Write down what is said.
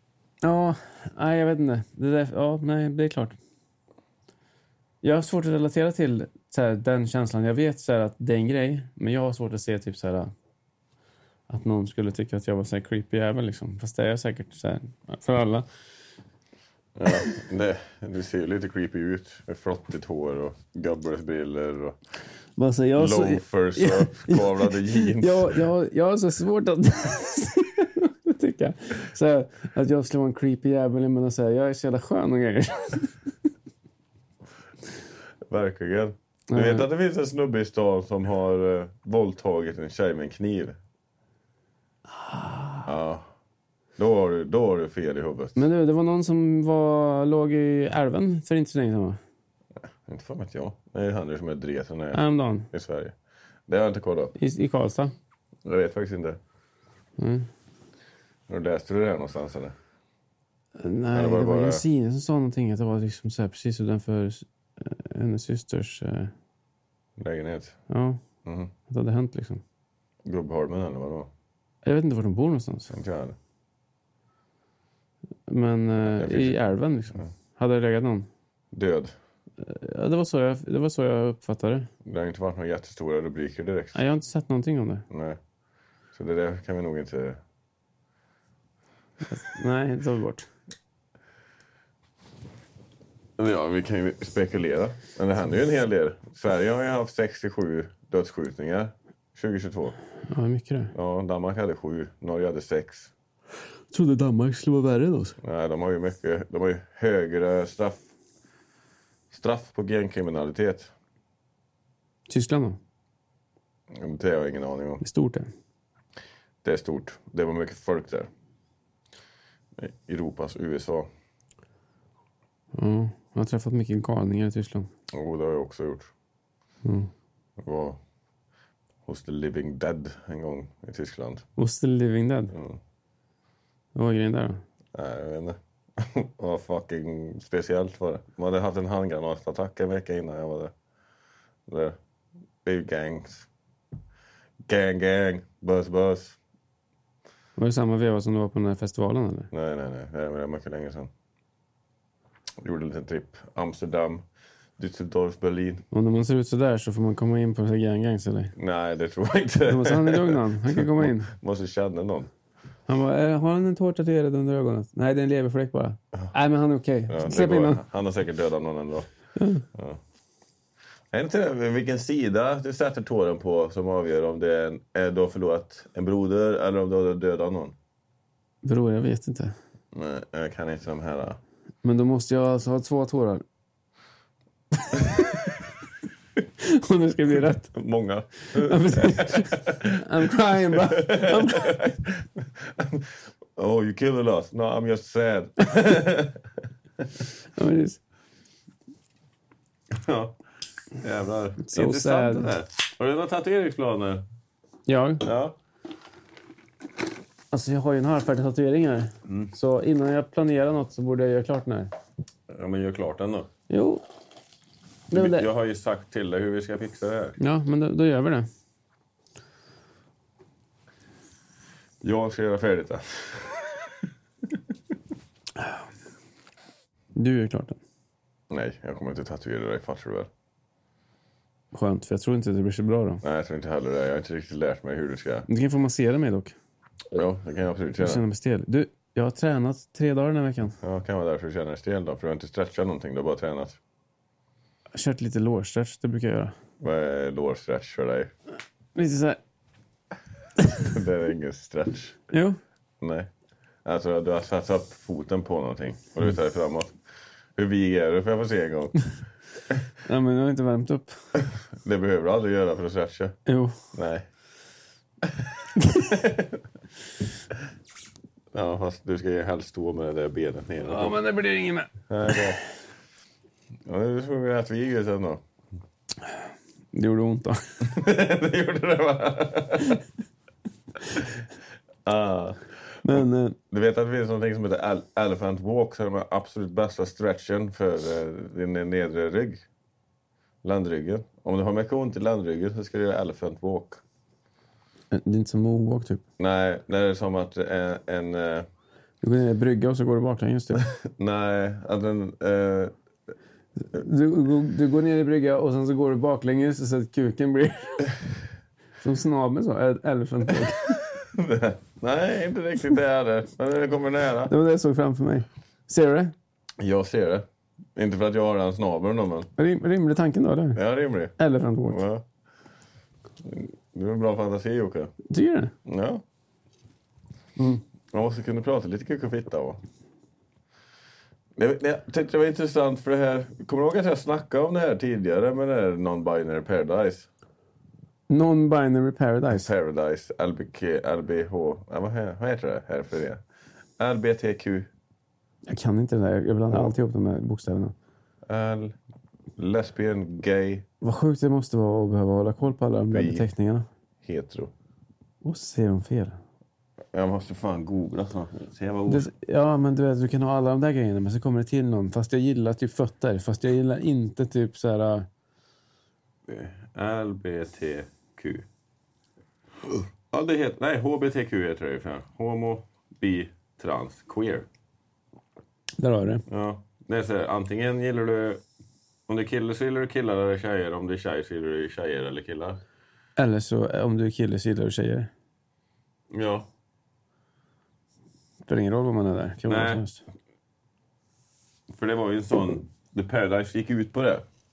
ja, nej, jag vet inte. Det, där, ja, nej, det är klart. Jag har svårt att relatera till så här, den känslan. Jag vet så här, att det är en grej, men jag har svårt att se typ så här, att någon skulle tycka att jag var så här creepy jävel. Liksom. Fast det är jag säkert så här, för alla. Ja, det, det ser ju lite creepy ut. Med flottigt hår och gubbresbrillor och Men alltså, jag, har så, loafers och kavlade jeans. jag, jag, jag har så svårt att tycka så här, att jag skulle vara en creepy jävel. Men så här, jag är så jävla skön och grejer. Verkligen. Du Nej. vet att det finns en snubbe i stan som har uh, våldtagit en tjej med en kniv? Ja. Då har, du, då har du fel i huvudet. Ah. Men du, det var någon som var, låg i älven för inte så länge sedan va? Inte fan vet jag. Det är han som är dreten här Häromdagen. i Sverige. Det har jag inte kollat upp. I, I Karlstad. Jag vet faktiskt inte. Mm. Har du läst du det här någonstans eller? Nej, det det var var, bara- Jensine som sa någonting. Att det var liksom så här, precis utanför eh, hennes systers... eh, Lägenhet? Ja, Mm. att det hade hänt liksom. Gubbholmen eller vad det var? Jag vet inte var de bor någonstans. Inte jag heller. Men eh, finns i ju- älven liksom. Ja. Hade det legat någon? Död. Ja, det, var så jag, det var så jag uppfattade det. Det har inte varit några jättestora rubriker direkt. Nej, Jag har inte sett någonting om det. Nej. Så det där kan vi nog inte... Nej, det tar vi bort. Ja, vi kan ju spekulera. Men det händer ju en hel del. Sverige har ju haft 67 dödsskjutningar 2022. Ja, hur mycket det? Ja, Danmark hade sju, Norge hade sex. Jag trodde Danmark skulle vara värre än oss. Nej, de har ju mycket... De har ju högre straff... Straff på gängkriminalitet. Tyskland då? Det har jag ingen aning om. Det är stort det. Det är stort. Det var mycket folk där. Europas USA. Ja, jag har träffat mycket galningar i Tyskland. Och det har jag också gjort. Mm. Jag var hos The Living Dead en gång i Tyskland. Och Still Living Dead. Mm. Vad var grejen där då? Nej, jag vet inte. var fucking speciellt var det. De hade haft en handgranatattack en vecka innan jag var där. där. Det är ju gangs. Gang, gang. Buzz, buzz. Var det samma veva som du var på den här festivalen eller? Nej, nej, nej. Det var mycket länge sedan. Vi gjorde en liten tripp. Amsterdam, Düsseldorf, Berlin. Om man ser ut sådär så får man komma in på så här ganggangs eller? Nej, det tror jag Då måste- Han är lugn inte. han. Han kan komma in. Måste känna någon. Han bara, "Eh, har han en tår tatuerad under ögonen? Nej, det är en leverfläck bara. Nej, men han är okej. Ja, det Släpp in går. honom. Mm. Han har säkert dödat någon ändå. Ja. Är det inte det, vilken sida du sätter tåren på som avgör om det är en, är du har förlorat en broder eller om du har dödat någon? Bror, jag vet inte. Nej, jag kan inte de här. Men då måste jag alltså ha två tårar. Om det ska bli rätt. Många. Ja, precis. I'm crying bro. I'm crying. Oh, you killed us. No, I'm just sad. Ja, precis. ja. Jävlar. So Intressant sad. det där. Har du några tatueringsplaner? Jag, Ja. alltså jag har ju en halvfärdig tatuering här. Så innan jag planerar något så borde jag göra klart den här. ja, men gör klart den då. Jo. Det är väl Jag det. har ju sagt till dig hur vi ska fixa det här. Ja, men då, då gör vi det. Jag ska göra färdigt det. Du gör klart den. Nej, jag kommer inte tatuera dig, fattar du väl? Skönt, för jag tror inte det blir så bra då. Nej, jag tror inte heller det. Jag har inte riktigt lärt mig hur du ska... Du kan få massera mig dock. Ja, det kan jag absolut Jag känner göra. mig stel. Du, jag har tränat tre dagar den här veckan. Ja, det kan vara därför du känner dig stel då. För du har inte stretchat någonting, du har bara tränat. Jag har kört lite lårstretch, det brukar jag göra. Vad är lårstretch för dig? Lite så här. Det är ingen stretch. Jo. Nej. Alltså, du har satt foten på någonting och lutar dig framåt. Hur vig är du? Får jag få se en gång? Ja, men jag har inte värmt upp. Det behöver du aldrig göra för att stretcha. Jo. Nej. ja, fast du ska ju helst stå med det där benet neråt. Ja, men det blir inget med. Nej, det... Ja, det såg vi rätt vig ut ändå. Det gjorde ont då. det gjorde det va? ah. Men eh, Du vet att det finns någonting som heter el- elephant walk som är den absolut bästa stretchen för eh, din nedre rygg. Landryggen. Om du har mycket ont i landryggen så ska du göra elephant walk. det är inte som moonwalk typ. Nej, det är som att en... en eh, Du går ner i en brygga och så går du baklänges typ. nej, att en... Eh, Du, du, du går ner i brygga och sen så går du baklänges så att kuken blir... Som snabeln så. Ett elephant walk. nej, inte riktigt det heller. Men det kommer nära. Det var det jag såg framför mig. Ser du det? Jag ser det. Inte för att jag har den snabeln då, men Rim, rimlig tanken då, eller? det är rimligt. Elephant walk. Ja. Du har en bra fantasi, Jocke. Tycker du det? Ja. Man måste kunna prata lite kuk och fitta. Va? Det, det, jag tyckte det var intressant för det här. Kommer du ihåg att jag snackade om det här tidigare med det här Non-Binary Paradise? Non-binary paradise. Paradise, LBK, LBH, ja, vad, he- vad heter det här för det? LBTQ, Jag kan inte det där. Jag blandar alltid ihop de här bokstäverna. L, lesbian, gay, Vad sjukt det måste vara att behöva hålla koll på alla de där Vi. beteckningarna. hetero. Och så säger de fel. Jag måste fan googla snart. Se vad Det, ja, men du vet, du kan ha alla de där grejerna, men så kommer det till någon. Fast jag gillar typ fötter. Fast jag gillar inte typ så här... LBTQ. Ja, det heter, nej, HBTQ heter det ju. för fan. Homo, bi, trans, queer. Där har du det. Ja, det är så här, antingen gillar du... Om du är kille så gillar du killar eller tjejer. Om du är tjej så gillar du tjejer eller killar. Eller så eh, om du är kille så gillar du tjejer. Ja. Det spelar ingen roll vad man är där. Kan vara Nej. vad som helst. För det var ju en sån... The Paradise gick ut på det.